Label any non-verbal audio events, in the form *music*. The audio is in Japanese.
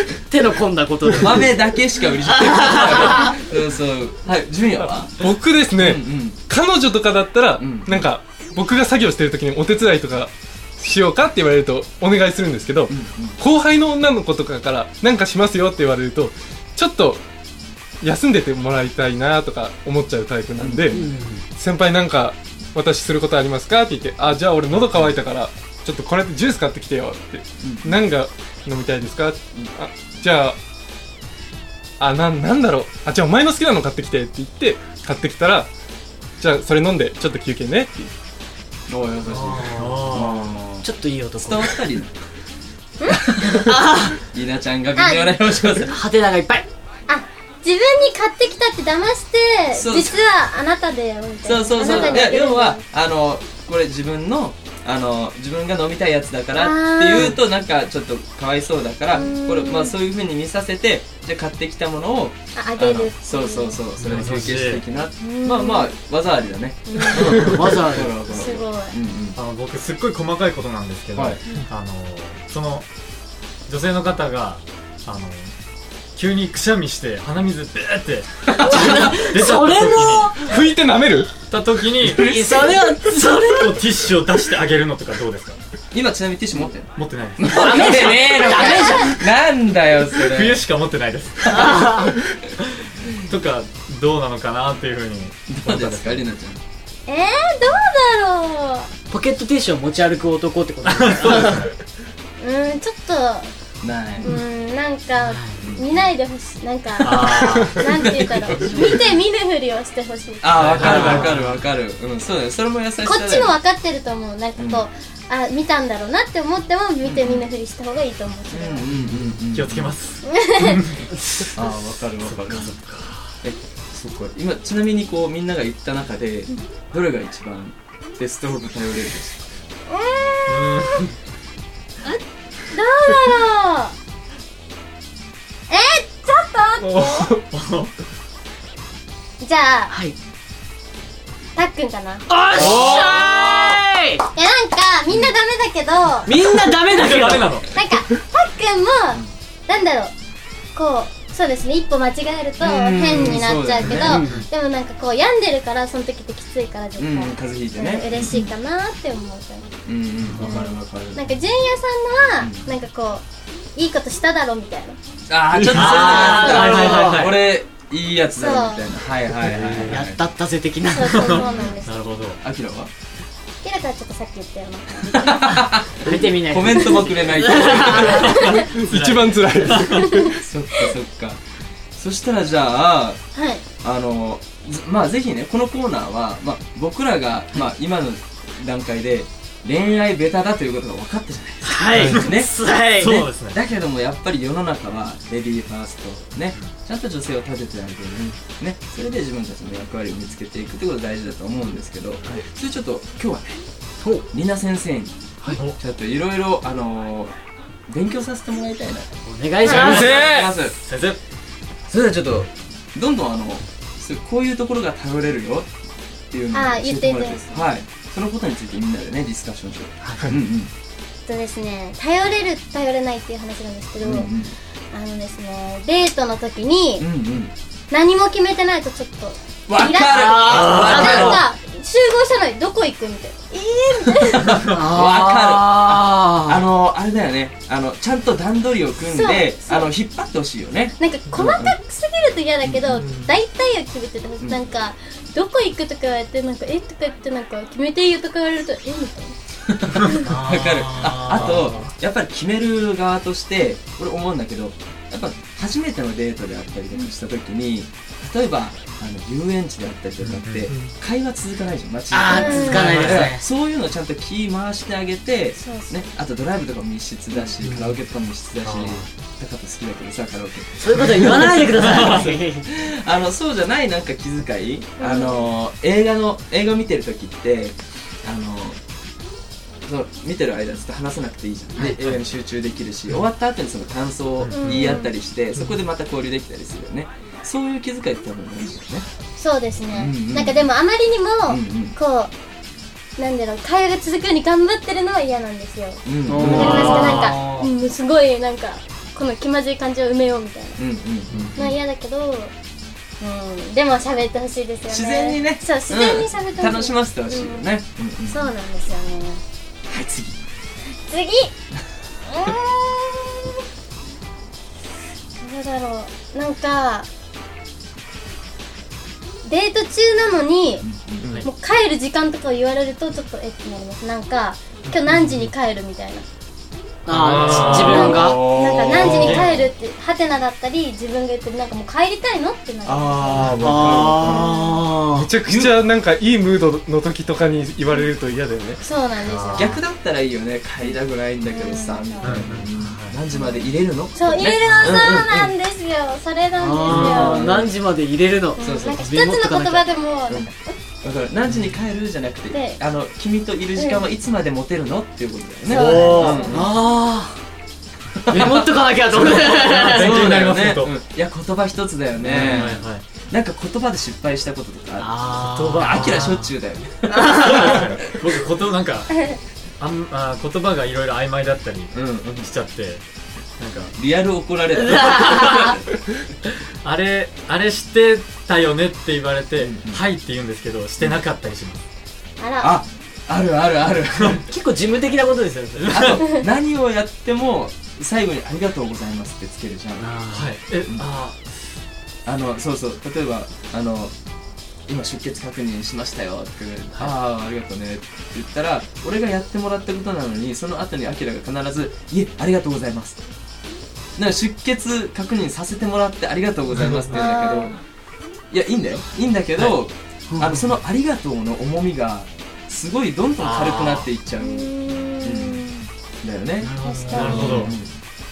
手の込んだことで。豆だけしか売り切ってないそうそうはいジュニアは僕ですね、うんうん彼女とかだったら、んなんか僕が作業してる時にお手伝いとかしようかって言われるとお願いするんですけど、後輩の女の子とかからなんかしますよって言われるとちょっと休んでてもらいたいなとか思っちゃうタイプなんで、先輩なんか私することありますかって言ってあじゃあ俺喉乾いたからちょっとこれでジュース買ってきてよって、なん、何が飲みたいですか、あじゃああななんだろうあじゃあお前の好きなの買ってきてって言って買ってきたらじゃあそれ飲んでちょっと休憩ねっていうお優しいちょっといい男。伝わったりなりなちゃんが微妙な表情され派手ながいっぱい。あ自分に買ってきたって騙してそう実はあなただよみたいそなうそうあそなたう。いにあやげる要はあのこれ自分のあの自分が飲みたいやつだからって言うとなんかちょっとかわいそうだからうんこれまあそういう風に見させてじゃあ買ってきたものをあああげのるそうそうそうそれを休憩してきなしいまあまあ技ありだね。わざわだざか。らこのす *laughs* うごいんうんあの僕すっごい細かいことなんですけど、はいあのその女性の方があの急にくしゃみして鼻水ベーって出ちゃそれっも、拭いて舐めるた時 *laughs* にた時にそれは、それこうティッシュを出してあげるのとかどうですか今ちなみにティッシュ持ってる。持ってないですダメじゃねえのか。なんだよそれ。冬しか持ってないですとかどうなのかなっていうふうにどうですかりなちゃん。えー、どうだろポケットティッシュを持ち歩く男ってことですかううんちょっとない。うんなんか見ないでほしいなんかあなんて言ったら見て見ぬふりをしてほしいああわかるわかるわかる。うんそうだよ。それも優しさだよこっちも分かってると思うなんかこう、あ見たんだろうなって思っても見て見ぬふりした方がいいと思うそれうはんうんうんうん。ー気をつけますああわかるわかるえそっか今ちなみにこうみんなが言った中でどれが一番ベストオブ頼れるですかどうだろうえー、ちょっと待ってじゃあはい。たっくんかないやおっしゃーなんいかみんなダメだけどなんかみんなダメだけどダメなたっの *laughs* くんもなんだろうこうそうですね一歩間違えるとうん変になっちゃうそうけどだよでもなんかこう病んでるからその時ってきついから絶う対、ん風邪ひいてね嬉しいかなって思うからうんうんわかるわかるなんか純也さんのは、なんかこういいことしただろみたいなああちょっとそうあーはいはいはいだはい俺いいやつだよみたそういなはいはいはいはいやったったぜ的な。そうそうそうな *laughs* んですなるほどあきらはキラからちょっとさっき言ったような *laughs* 見てみないとコメントもくれない *laughs* 一番辛いそですっかそっかそしたらじゃあはいあのずまあぜひねこのコーナーは、まあ、僕らが、まあ、今の段階で恋愛ベタだということが分かったじゃないですはい。か、ねはい。そうですねだけどもやっぱり世の中はレディーファーストねちゃんと女性を立ててあげるねそれで自分たちの役割を見つけていくってことが大事だと思うんですけど、それちょっと今日はねりな先生にちょっといろいろあのー勉強させてもらいたいなとお願いしま思す。います先生それではちょっとどんどんあのそうこういうところが頼れるよっていうのをあ教ーえてもらいたいで言ってすはいそのことについてみんなでねディスカッションしよううんえっとですね頼れる頼れないっていう話なんですけど、うんうんあのですねデートの時にうんうん何も決めてないとちょっとわかイるラッとわかるなんわか集合したのにどこ行くみたいなかるああのあれだよねあのちゃんと段取りを組んであの引っ張ってほしいよねなんか細かくすぎると嫌だけど大体を決めててほしいなんかどこ行くとか言われてなんかえとか言ってなんか決めていいよとか言われるとえみたいなわかるああとやっぱり決める側として俺思うんだけどやっぱ初めてのデートであったりとかした時に例えばあの遊園地であったりとかって、うん会話続かないじゃん街あー続でかないですねだからそういうのをちゃんと気回してあげてそうそうね、あとドライブとかも密室だし、カラオケとかも密室だしあー高田好きだけどさカラオケそういうこと言わないでくださいあのそうじゃないなんか気遣い、あの映画の映画見てる時ってあのその見てる間ずっと話さなくていいじゃん、で映画に集中できるし、終わった後にその感想を言い合ったりして、そこでまた交流できたりするよねそういう気遣いって多分大事だよねそうですね、うんうんなんかでもあまりにも、うんうんこうなんだろう会話が続くように頑張ってるのは嫌なんですよわかうんおうーんりますかなんか、あうん、すごいなんかこの気まずい感じを埋めようみたいなうんうんのは嫌だけどうんでも喋ってほしいですよね自然にねそう自然に喋ってほしい、うん楽しませてほしいよね、うんうんそうなんですよねはい次次うーんどうだろうなんかデート中なのに、はいもう帰る時間とかを言われるとちょっとえってなりますなんか今日何時に帰るみたいなあーあー自分ながんか何時にる帰るってハテナだったり自分が言ってるなんかもう帰りたいのってなるあーわあめちゃくちゃなんかいいムードの時とかに言われると嫌だよねそうなんですよかる逆だったらいいよね帰りたくないんだけどさみたいな何時まで入れるのそう入れるのそうなんですよそれなあんですよ何時まで入れるのそうそうなんか一つの言葉でもなんかだから何時に帰るじゃなくてであの君といる時間はいつまで持てるのっていうことだよねそうなんですよあ *laughs* あメモっとかなきゃと思って *laughs* 勉強になりますそうだよね本当うんいや言葉一つだよねはいはいなんか言葉で失敗したこととかあるあ言葉あきらしょっゅちゅうだよね *laughs* 僕言葉なんかあんあ言葉がいろいろ曖昧だったりうんうんしちゃってなんかリアル怒られるあれあれしてたよねって言われてうんうんはいって言うんですけどしてなかったりしますあらああるあるある結構事務的なことですよねそれあと何をやっても最後に「ありがとうございます」ってつけるじゃんはいえああのそうそう例えばあの今出血確認しましたよって言われて、ああありがとうねって言ったら俺がやってもらったことなのにその後にアキラが必ず「いえありがとうございます」なんか出血確認させてもらって「ありがとうございます」って言うんだけどいやいいんだよいいんだけど、あのその「ありがとう」の重みがすごいどんどん軽くなっていっちゃううーんんだよね確なかるにほどうん